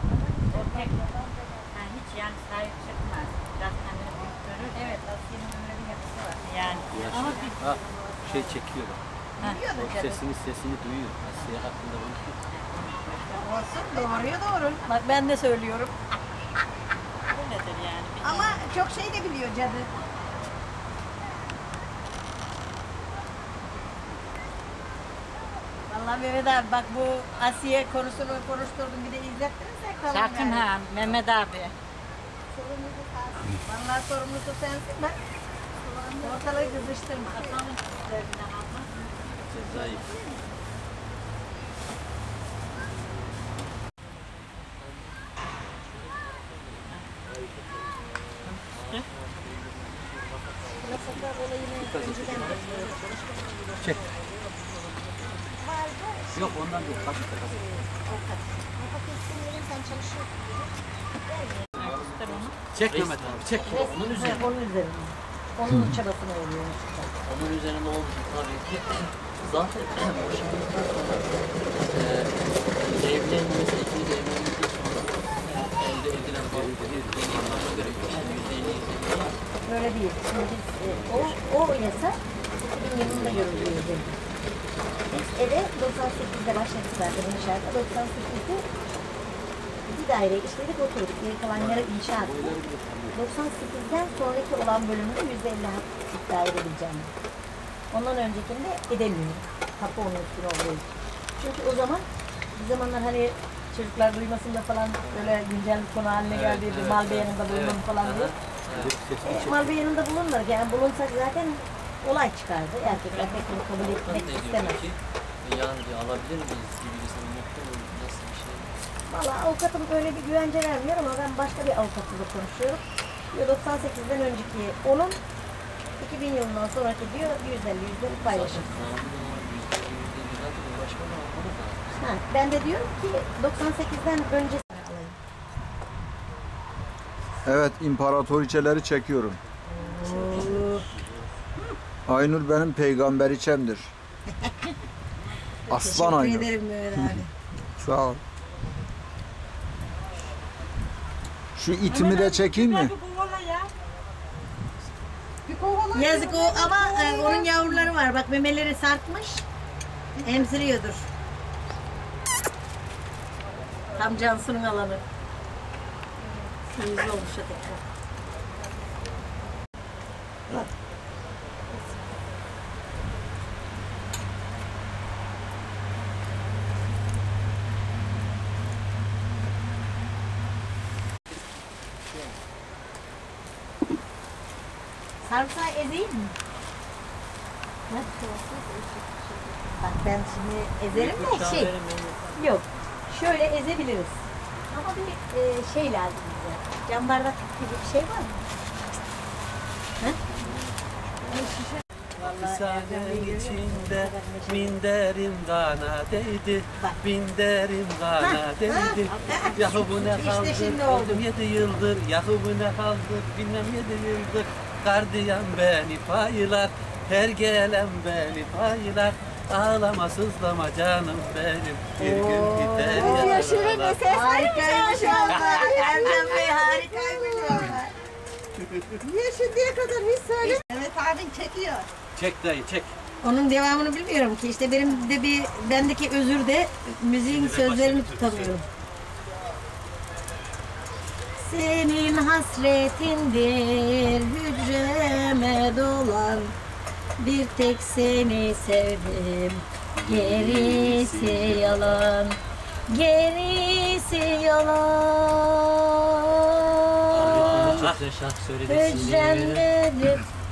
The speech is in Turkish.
o pek ha, hiç yani sahip çıkmaz. Biraz kendini büyük görür. Evet Asiye'nin öyle bir yapısı var. Yani ama bir Ha, şey çekiyor. Ha. O sesini sesini duyuyor. Asiye hakkında konuşuyor. Olsun doğruya doğru. Bak ben de söylüyorum. öyledir yani. Bir Ama çok şey de biliyor cadı. Vallahi Mehmet abi bak bu Asiye konusunu konuşturdum bir de izlettirirsen tamam Sakın yani. ha Mehmet abi. Vallahi sorumlusu sensin bak. Ortalığı kızıştırma. Zayıf. Çek. Yok ondan değil. Kaç Çek Mehmet abi çek. Onun üzerine. Onun üzerine. Onun çabasını veriyoruz. Onun üzerinde olduğu tabii ki zaten boşandıktan sonra e, evlenmesi, ikili evlendikten sonra e, elde edilen bağlılık anlamına göre elli, yüzde elli. Böyle değil. Şimdi biz, e, o, o yasa 2000 yılında görüldüğü Biz eve 98'de başladık zaten inşaata. 98'de bir daire işledik oturduk. Geri kalan yarı inşaat. 98'den sonraki olan bölümde %50 hak iddia edebileceğim. Ondan öncekinde edemiyorum. Kapı onun üstüne olduğu için. Çünkü o zaman bir zamanlar hani çocuklar duymasında falan böyle güncel konu haline geldiği mal beyanında bulunmam falan diye. E, mal beyanında bulunmadık. Yani bulunsak zaten olay çıkardı. Erkekler pek bunu kabul etmek istemez. diyor yani diyor, alabilir miyiz gibi bir nokta mı? Nasıl bir şey? Valla avukatım öyle bir güvence vermiyor ama ben başka bir avukatla konuşuyorum. Diyor 98'den önceki onun 2000 yılından sonraki diyor 150 yüzde paylaşım. Ha, ben de diyorum ki 98'den önce Evet, imparatoriçeleri çekiyorum. Aynur benim peygamberiçemdir. Aslan Aynur. ederim Mehmet abi. Sağ ol. Şu itimi de çekeyim mi? Yazık o ama e, onun yavruları var. Bak memeleri sarkmış. Emziriyordur. Tam Cansu'nun alanı. Yüzü olmuş o tekrar. Sarımsağı ezeyim mi? Nasıl Bak ben şimdi ezerim de şey. Yok. Şöyle ezebiliriz. Ama bir e, şey lazım bize. Cam bardak gibi bir şey var mı? Görüyor musun? içinde neşeli. minderim kana değdi. Bak. Binderim kana değdi. Yahu bu ne İşte kaldır? şimdi oldu. Yedi yıldır. Yahu bu ne kaldır? Bilmem yedi yıldır. Gardiyan beni paylar. Her gelen beni paylar. Ağlama sızlama canım benim. Bir gün biter yaralar. Harikaymış valla. Erdem Bey harikaymış valla. Niye şimdiye kadar hiç söyle. Mehmet abin çekiyor. Çek dayı çek. Onun devamını bilmiyorum ki. İşte benim de bir bendeki özür de müziğin sözlerini tutamıyorum. Senin hasretindir hücreme dolan Bir tek seni sevdim gerisi yalan Gerisi yalan Çok güzel şarkı söyledin. Hücremdedir